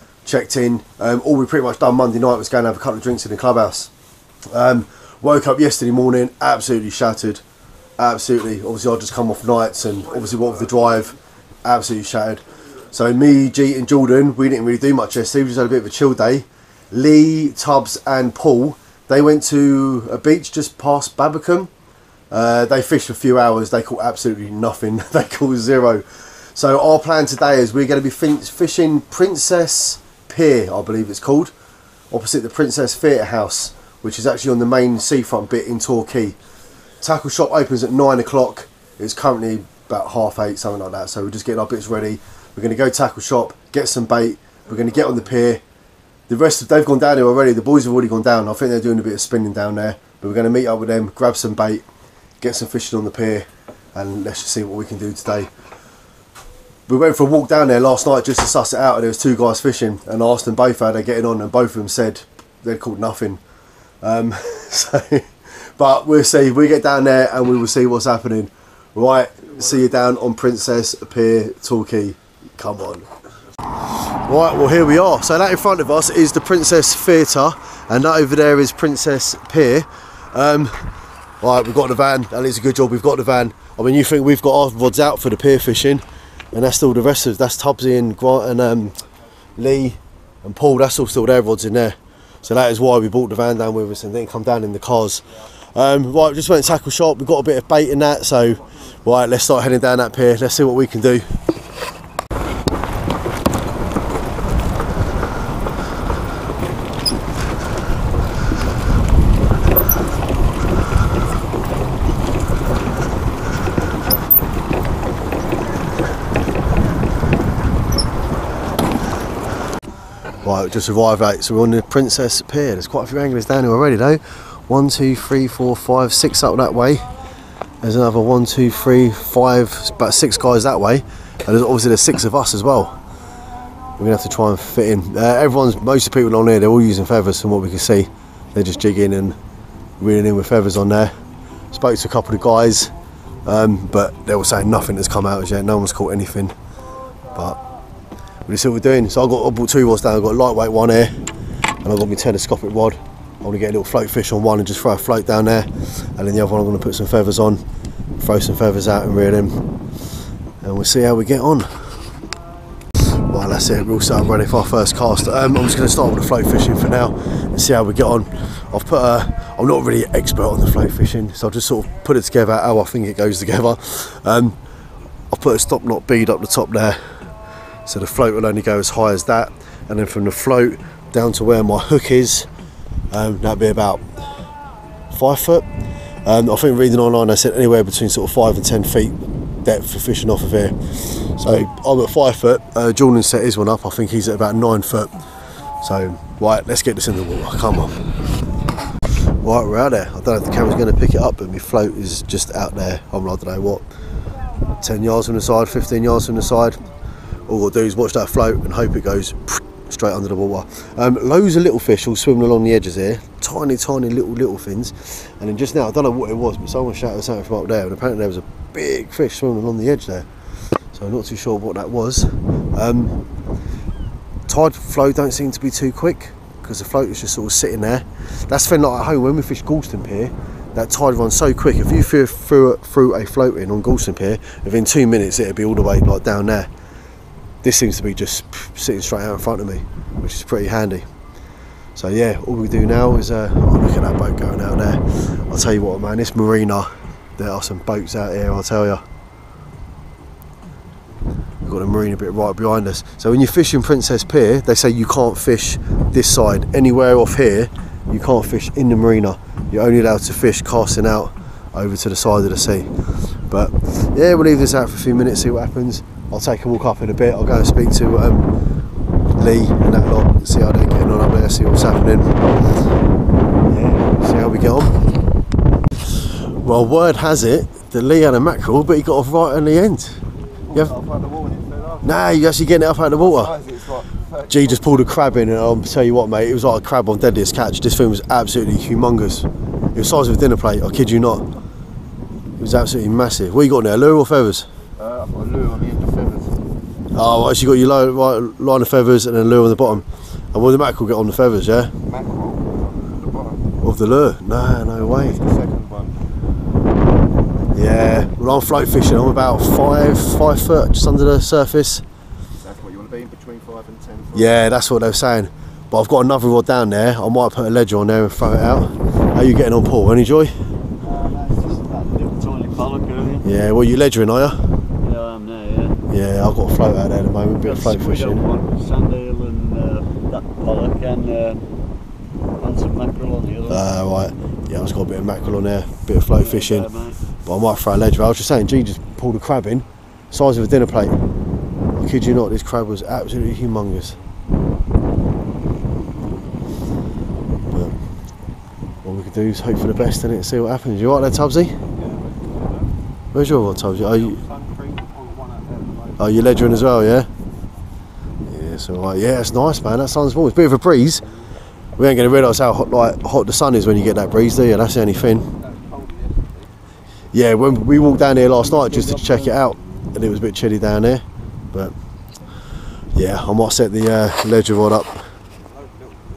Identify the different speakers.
Speaker 1: checked in. Um, all we pretty much done Monday night was going to have a couple of drinks in the clubhouse. Um, woke up yesterday morning, absolutely shattered. Absolutely. Obviously, I just come off nights, and obviously, what with the drive, absolutely shattered. So me, G, and Jordan, we didn't really do much yesterday. We just had a bit of a chill day. Lee, Tubbs, and Paul, they went to a beach just past Babbacombe. Uh, they fished for a few hours. They caught absolutely nothing. they caught zero. So our plan today is we're going to be fishing Princess Pier, I believe it's called, opposite the Princess Theatre House, which is actually on the main seafront bit in Torquay. Tackle shop opens at nine o'clock. It's currently about half eight, something like that. So we're just getting our bits ready. We're going to go tackle shop, get some bait. We're going to get on the pier. The rest of they've gone down there already. The boys have already gone down. I think they're doing a bit of spinning down there. But we're going to meet up with them, grab some bait, get some fishing on the pier, and let's just see what we can do today. We went for a walk down there last night just to suss it out, and there was two guys fishing, and I asked them both how they're getting on, and both of them said they'd caught nothing. Um, so, but we'll see. We get down there and we will see what's happening. Right, see you down on Princess Pier, Torquay. Come on. Right, well here we are. So that in front of us is the Princess Theatre, and that over there is Princess Pier. Um, right, we've got the van. That is a good job. We've got the van. I mean, you think we've got our rods out for the pier fishing, and that's still the rest of that's Tubbsy and Grant and um, Lee and Paul. That's all still their rods in there. So that is why we brought the van down with us and then come down in the cars. Um, right, just went tackle shop. We've got a bit of bait in that, so right, let's start heading down that pier. Let's see what we can do. Right, just arrived out. So we're on the Princess Pier. There's quite a few anglers down here already, though. One, two, three, four, five, six up that way. There's another one, two, three, five, about six guys that way. And there's obviously there's six of us as well. We're gonna have to try and fit in. Uh, everyone's, most of the people on here, they're all using feathers from what we can see. They're just jigging and reeling in with feathers on there. Spoke to a couple of guys, um, but they were saying nothing has come out as yet. No one's caught anything. But we'll see what we're doing. So I've got brought two rods down. I've got a lightweight one here, and I've got my telescopic rod. I want to get a little float fish on one and just throw a float down there, and then the other one I'm going to put some feathers on, throw some feathers out and reel in, and we'll see how we get on. Well, that's it. We'll start ready for our first cast. Um, I'm just going to start with the float fishing for now and see how we get on. I've put a, I'm not really expert on the float fishing, so I'll just sort of put it together how I think it goes together. Um, I've put a stop knot bead up the top there, so the float will only go as high as that, and then from the float down to where my hook is, um, that'd be about five foot. Um, I think reading online, I said anywhere between sort of five and ten feet depth for fishing off of here. So I'm at five foot. Uh, Jordan set his one up. I think he's at about nine foot. So right, let's get this in the water. Come on. Right, we're out there. I don't know if the camera's going to pick it up, but my float is just out there. I'm I don't know what, 10 yards from the side, 15 yards from the side. All to do is watch that float and hope it goes straight under the water. Um, loads of little fish all swimming along the edges here, tiny, tiny little little fins. And then just now, I don't know what it was, but someone shouted something from up there, and apparently there was a big fish swimming along the edge there. So I'm not too sure what that was. Um, tide flow don't seem to be too quick because the float is just sort of sitting there. That's the thing like at home when we fish Gorleston Pier, that tide runs so quick. If you threw, threw a float in on Gorleston Pier, within two minutes it'd be all the way like down there. This seems to be just sitting straight out in front of me, which is pretty handy. So yeah, all we do now is uh, oh, look at that boat going out there. I'll tell you what, man, this marina, there are some boats out here. I'll tell you. We've got a marina bit right behind us. So when you're fishing Princess Pier, they say you can't fish this side. Anywhere off here, you can't fish in the marina. You're only allowed to fish casting out over to the side of the sea. But yeah, we'll leave this out for a few minutes, see what happens. I'll take a walk up in a bit. I'll go and speak to um, Lee and that lot, see how they're getting on up there, see what's happening. Yeah, see how we get on. Well, word has it that Lee had a mackerel, but he got off right on the end. You have, nah, you actually getting it up out of the water. G just pulled a crab in, and I'll tell you what, mate, it was like a crab on Deadliest Catch. This thing was absolutely humongous. It was the size of a dinner plate, I kid you not. It was absolutely massive. What you got there, lure or feathers?
Speaker 2: Uh, I've got a lure on the end.
Speaker 1: Oh, right, so you got your right, line of feathers and then lure on the bottom. And will the mackerel get on the feathers, yeah?
Speaker 2: Mackerel the bottom.
Speaker 1: Of the lure? No, no way.
Speaker 2: The second one.
Speaker 1: Yeah, well, I'm float fishing. I'm about five, five foot just under the surface.
Speaker 2: That's what you want to be in between five and ten. foot.
Speaker 1: Yeah, that's what they were saying. But I've got another rod down there. I might put a ledger on there and throw it out. How you getting on, Paul? Any joy?
Speaker 3: Uh, no, it's just that little tiny bollock earlier.
Speaker 1: Yeah, well, you ledgering, are you?
Speaker 3: Yeah, I am now, yeah.
Speaker 1: Yeah, I've got a float out there at the moment. Bit of float fishing.
Speaker 3: on one, sand eel and uh, that bollock and, uh, and some mackerel on the other.
Speaker 1: Uh, right. Yeah, I've just got a bit of mackerel on there. Bit of float fishing.
Speaker 3: Yeah, mate.
Speaker 1: But I might throw a ledger. I was just saying, G just pulled a crab in, size of a dinner plate. I kid you not, this crab was absolutely humongous. But what we could do is hope for the best in it and see what happens. You alright there, Tubbsy? Where's your rod, Tubbsy? Are you, are you ledgering as well, yeah? Yeah, it's. Yeah, it's nice, man. That sun's warm. It's a bit of a breeze. We ain't going to realise how hot, like, hot the sun is when you get that breeze, do you? That's the only thing. Yeah, when we walked down here last night just to check it out, and it was a bit chilly down there. But yeah, I might set the uh, ledger rod up.